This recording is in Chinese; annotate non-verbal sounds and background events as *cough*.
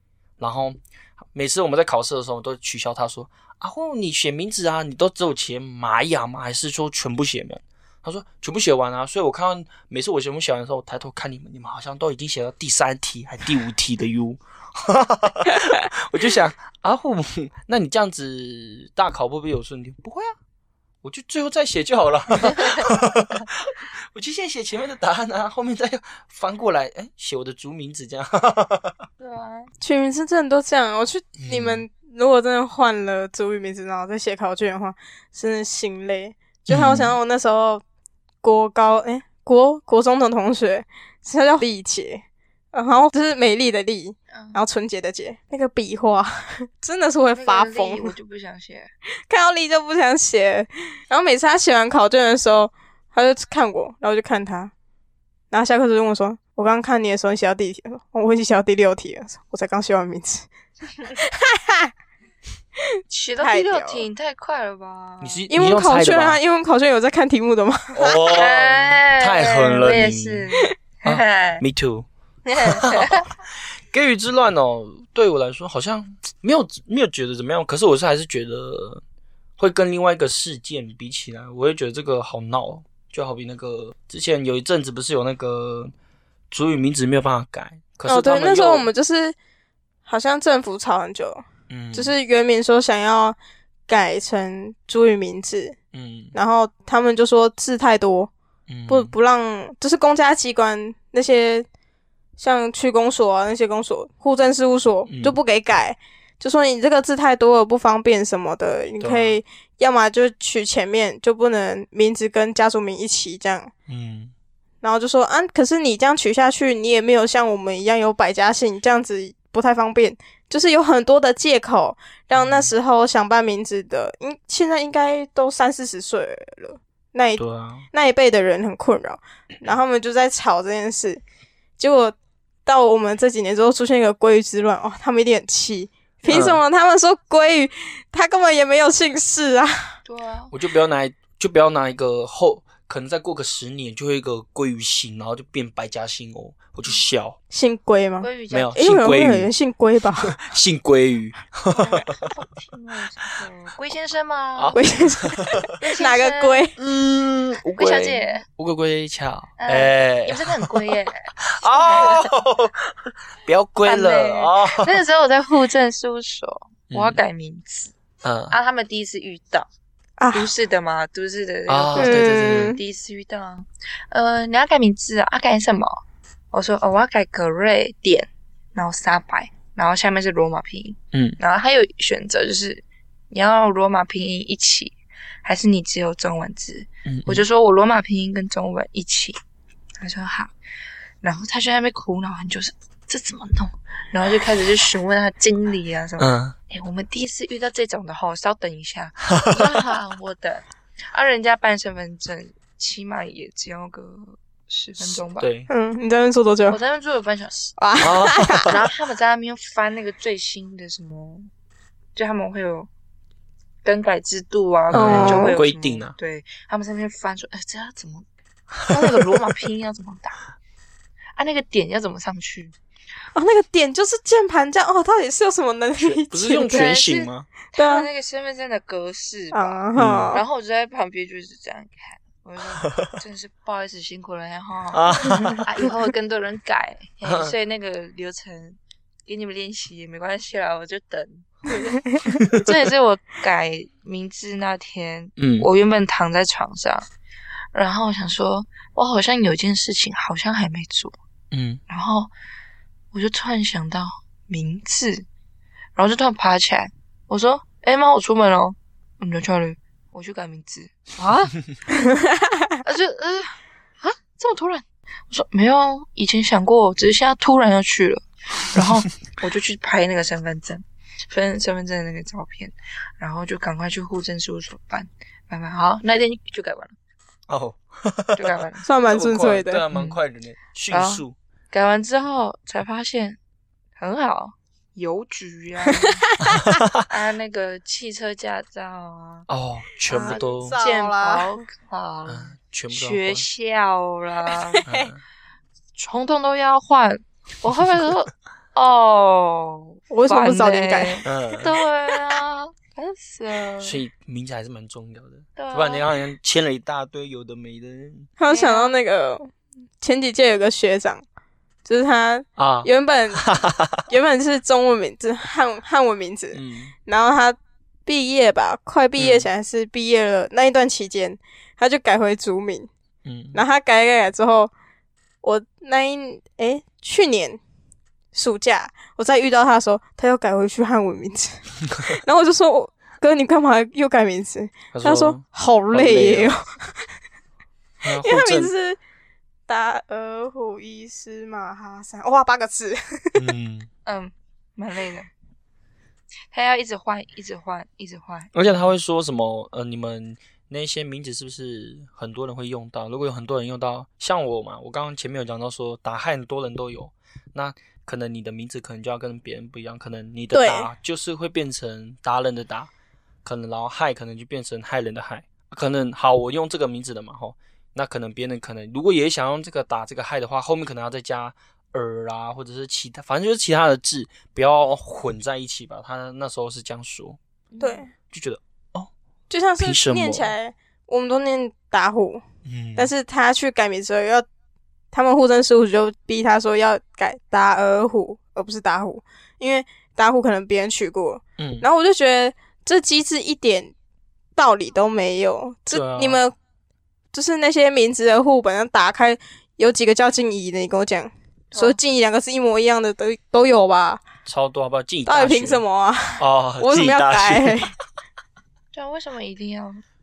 然后每次我们在考试的时候，我都取笑她说：“啊，或你写名字啊，你都只有写玛雅吗？还是说全部写完？”他说全部写完啊，所以我看到每次我全部写完的时候，我抬头看你们，你们好像都已经写到第三题还第五题的 U，我就想啊，虎，那你这样子大考会不会有顺利？不会啊，我就最后再写就好了， *laughs* 我就先写前面的答案啊，后面再翻过来，哎，写我的族名字这样， *laughs* 对啊，取名字真的都这样。啊我去，嗯你们如果真的换了主语名字，然后再写考卷的话，真的心累。就还有想到我那时候国高诶、国国中的同学，他叫丽杰，然后就是美丽的丽，嗯然后纯洁的洁，那个笔画 *laughs* 真的是会发那个疯力。我就不想写。看到力就不想写。然后每次他写完考卷的时候，他就看我，然后我就看他，然后下课就问我说：“我刚刚看你的时候，你写到第几题了？”我说我已经写到第六题了，我才刚写完名字。写到太第六屌题，了你太快了吧？你是英文考卷啊，你英文考卷有在看题目的吗？用猜的吧哦，哎太狠了我也你是。啊，Me *laughs* too。给予之乱哦，对我来说好像没有没有觉得怎么样，可是我是还是觉得会跟另外一个事件比起来，我会觉得这个好闹哦，就好比那个之前有一阵子不是有那个主语名字没有办法改，可是哦，他对，们那时候又我们就是好像政府吵很久，嗯就是原民说想要改成朱语名字，嗯然后他们就说字太多，嗯不不让，就是公家机关那些像区公所啊那些公所、户政事务所嗯就不给改，就说你这个字太多了不方便什么的，你对啊可以要么就取前面，就不能名字跟家族名一起这样。嗯然后就说啊，可是你这样取下去，你也没有像我们一样有百家姓，这样子不太方便。就是有很多的借口，让那时候想办名字的，应现在应该都三四十岁了，那一对啊，那一辈的人很困扰，然后他们就在吵这件事。结果到我们这几年之后，出现一个鲑鱼之乱，哦，他们一定很气。嗯凭什么他们说鲑鱼，他根本也没有姓氏啊？ *laughs* 对啊，我就不要拿就不要拿一个后，可能再过个十年就会一个鲑鱼姓，然后就变百家姓哦，我就 *laughs* 笑，姓龟吗？鲑鱼没有诶姓有人会鲑有鱼人姓龟 *laughs* 吧？姓鲑鱼，哦龟先生吗啊？龟先生，龟先哪个生？龟？嗯，乌龟小姐，乌龟龟巧，嗯哎、你们真的很龟耶！ *laughs* 哦，不要龟了烦欸哦，那个时候我在户政事务所，我要改名字嗯啊。他们第一次遇到啊都市的嘛，都市的啊，户对政对事对务所对，第一次遇到啊。呃，你要改名字啊？啊，改什么？我说哦，我要改格瑞点，然后沙白，然后下面是罗马拼音。嗯然后还有选择就是你要罗马拼音一起，还是你只有中文字？嗯，我就说我罗马拼音跟中文一起，他说好，然后他就在那边苦恼很久，说这怎么弄？然后就开始就询问他经理啊什么，嗯哎、我们第一次遇到这种的吼，稍等 *laughs* 一下，我说好，我等，啊，人家办身份证起码也只要个十分钟吧。，对嗯，你在那边坐多久我？在那边住了半小时，啊，然后他们在那边翻那个最新的什么，就他们会有更改制度啊，可能就会有规什么定啊对，他们在那边翻说，哎，这要怎么？他那个罗马拼音要怎么打？ *laughs* 啊，那个点要怎么上去？哦，那个点就是键盘这样哦，到底是有什么能 *laughs* 力？不是用全形吗？对啊他们那个身份证的格式吧，啊嗯哈，然后我就在旁边就是这样看，我就说真的是不好意思辛苦了然后啊啊，以后会更多人改，嘿所以那个流程给你们练习也没关系啦，我就等。 *laughs* 这也是我改名字那天，嗯，我原本躺在床上，然后我想说，我好像有件事情好像还没做，嗯然后我就突然想到名字，然后就突然爬起来，我说：“哎、妈，我出门了。”嗯你在哪里？我去改名字 *laughs* 啊！啊就呃啊，这么突然？我说没有啊，以前想过，只是现在突然要去了。然后我就去拍那个身份证，分身份证的那个照片，然后就赶快去户政事务所办办办。好，那一天就改完了，哦，就改完了。算蛮顺遂对的。啊，蛮嗯快的呢，迅然后速。改完之后才发现很好，邮局 *laughs* 啊，啊那个汽车驾照啊，哦，全部都啊照健啦保卡啦，嗯，全部都要学校 *laughs* 啦，换嗯统统都要换。我后面说，哦，我为什么不早点烦 *laughs* 改欸？嗯， *laughs* 对啊，烦死了。所以名字还是蛮重要的，对啊不然你好像签了一大堆有的没的还有想到那个前几届有个学长，就是他啊。*laughs* 原本原本是中文名字、汉汉文名字，嗯，然后他毕业吧，快毕业嗯前还是毕业了那一段期间，他就改回族名。嗯，然后他改改改之后，我那一诶去年暑假我再遇到他的时候，他又改回去汉文名 *laughs* 字，然后我就说我。哥，你干嘛又改名字？他说好累耶、 *laughs* 哦，他说因为他名户字是达尔虎伊斯马哈山，哇，八个字，政，嗯，嗯，蛮累的。他要一直换，一直换，一直换。而且他会说什么？呃，你们那些名字是不是很多人会用到？如果有很多人用到，像我嘛，我刚刚前面有讲到说，打汉很多人都有，那可能你的名字可能就要跟别人不一样，可能你的对达就是会变成达人的达，可能然后害可能就变成害人的害，可能好我用这个名字的嘛吼，那可能别人可能如果也想用这个打这个害的话，后面可能要再加。尔啊，或者是其他，反正就是其他的字，不要混在一起吧。他那时候是这样说，嗯对，就觉得就像凭什是么念起来，我们都念打虎，嗯，但是他去改名之后要，他们户政事务局就逼他说要改达尔虎，而不是打虎，因为打虎可能别人取过。嗯，然后我就觉得这机制一点道理都没有，这、对啊你们就是那些名字的户本上打开有几个叫静怡的，你跟我讲。哦说静怡两个字一模一样的都都有吧？超多好不好？自己大到学底凭什么啊？哦，我为什么要自己大 *laughs* 改 *laughs* 学？？对啊，为什么一定要？